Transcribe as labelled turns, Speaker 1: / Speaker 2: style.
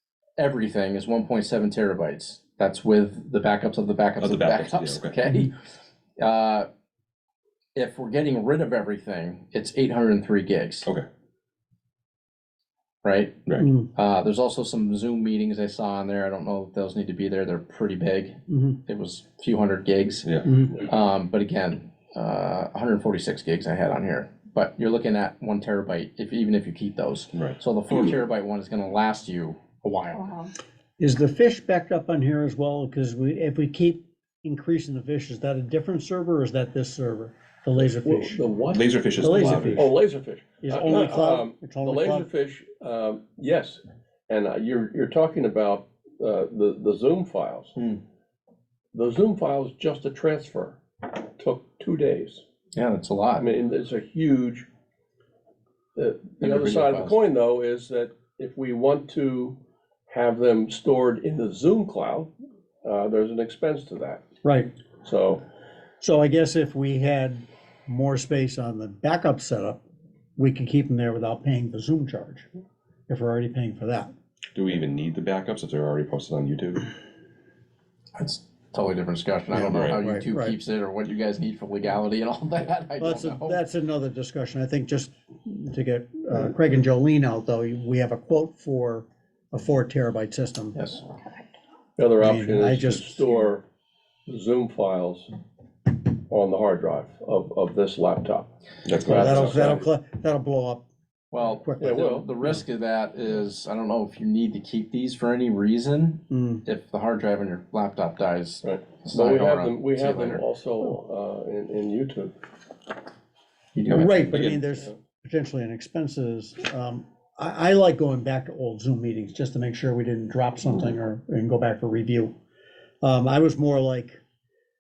Speaker 1: everything is one point seven terabytes. That's with the backups of the backups
Speaker 2: Of the
Speaker 1: of the
Speaker 2: backups, yeah,
Speaker 1: backups,
Speaker 2: okay. Mm-hmm.
Speaker 1: okay? Uh, if we're getting rid of everything, it's eight hundred and three gigs,
Speaker 2: Okay,
Speaker 1: right?
Speaker 3: mhm,
Speaker 1: Uh, there's also some Zoom meetings I saw on there. I don't know if those need to be there. They're pretty big.
Speaker 3: mhm,
Speaker 1: It was a few hundred gigs.
Speaker 2: yeah.
Speaker 3: mhm.
Speaker 1: Um, but again, uh, one hundred forty-six gigs I had on here. But you're looking at one terabyte if even if you keep those.
Speaker 2: Right.
Speaker 1: So the four
Speaker 4: Hmm.
Speaker 1: terabyte one is gonna last you a while.
Speaker 5: Wow.
Speaker 3: Is the fish backed up on here as well? Because we, if we keep increasing the fish, is that a different server or is that this server, the laser fish?
Speaker 4: The what?
Speaker 2: Laserfish is
Speaker 3: The
Speaker 2: louder.
Speaker 3: Laserfish.
Speaker 4: Oh, laserfish.
Speaker 3: Is
Speaker 4: Uh,
Speaker 3: only
Speaker 4: no,
Speaker 3: cloud,
Speaker 4: um,
Speaker 3: it's
Speaker 4: The
Speaker 3: only cloud?
Speaker 4: laserfish, um, yes, and uh, you're, you're talking about, uh, the, the Zoom files.
Speaker 1: Hmm.
Speaker 4: The Zoom files, just a transfer, took two days.
Speaker 1: Yeah, that's a
Speaker 4: I
Speaker 1: lot.
Speaker 4: mean, it's a huge, uh, the,
Speaker 1: And
Speaker 4: the other
Speaker 1: video
Speaker 4: side of the
Speaker 1: files.
Speaker 4: coin though is that if we want to have them stored in the Zoom cloud, uh, there's an expense to that.
Speaker 3: Right,
Speaker 4: So,
Speaker 3: so I guess if we had more space on the backup setup, we could keep them there without paying the Zoom charge, if we're already paying for that.
Speaker 2: Do we even need the backups if they're already posted on YouTube?
Speaker 1: That's a totally different discussion. I don't know
Speaker 2: Yeah,
Speaker 1: how
Speaker 3: right,
Speaker 1: YouTube
Speaker 3: right.
Speaker 1: keeps it or what you guys need for legality and all that. I
Speaker 3: Well, that's,
Speaker 1: don't
Speaker 3: a-
Speaker 1: know.
Speaker 3: that's another discussion, I think just to get uh, Craig and Jolene out, though, we have a quote for a four terabyte system.
Speaker 1: Yes.
Speaker 4: the other
Speaker 3: I mean,
Speaker 4: option
Speaker 3: I
Speaker 4: is to
Speaker 3: just-
Speaker 4: store the Zoom files on the hard drive of, of this laptop.
Speaker 2: That's
Speaker 4: Well,
Speaker 2: gonna-
Speaker 3: That'll, that'll, cl- that'll blow up
Speaker 1: Well,
Speaker 3: quickly.
Speaker 4: Yeah,
Speaker 1: the-
Speaker 4: well,
Speaker 1: the risk of that is, I don't know if you need to keep these for any reason.
Speaker 3: Mm,
Speaker 1: If the hard drive on your laptop dies.
Speaker 4: Right.
Speaker 1: it's
Speaker 4: But
Speaker 1: not
Speaker 4: we
Speaker 1: going
Speaker 4: have
Speaker 1: up.
Speaker 4: them, we
Speaker 1: See you
Speaker 4: have them
Speaker 1: later.
Speaker 4: also, uh, in, in YouTube.
Speaker 1: You do it.
Speaker 3: Right, but I
Speaker 2: Again,
Speaker 3: mean, there's potentially an expenses, um, I, I like going back to old Zoom meetings, just to make sure we didn't drop something or, and go back for review. Um, I was more like,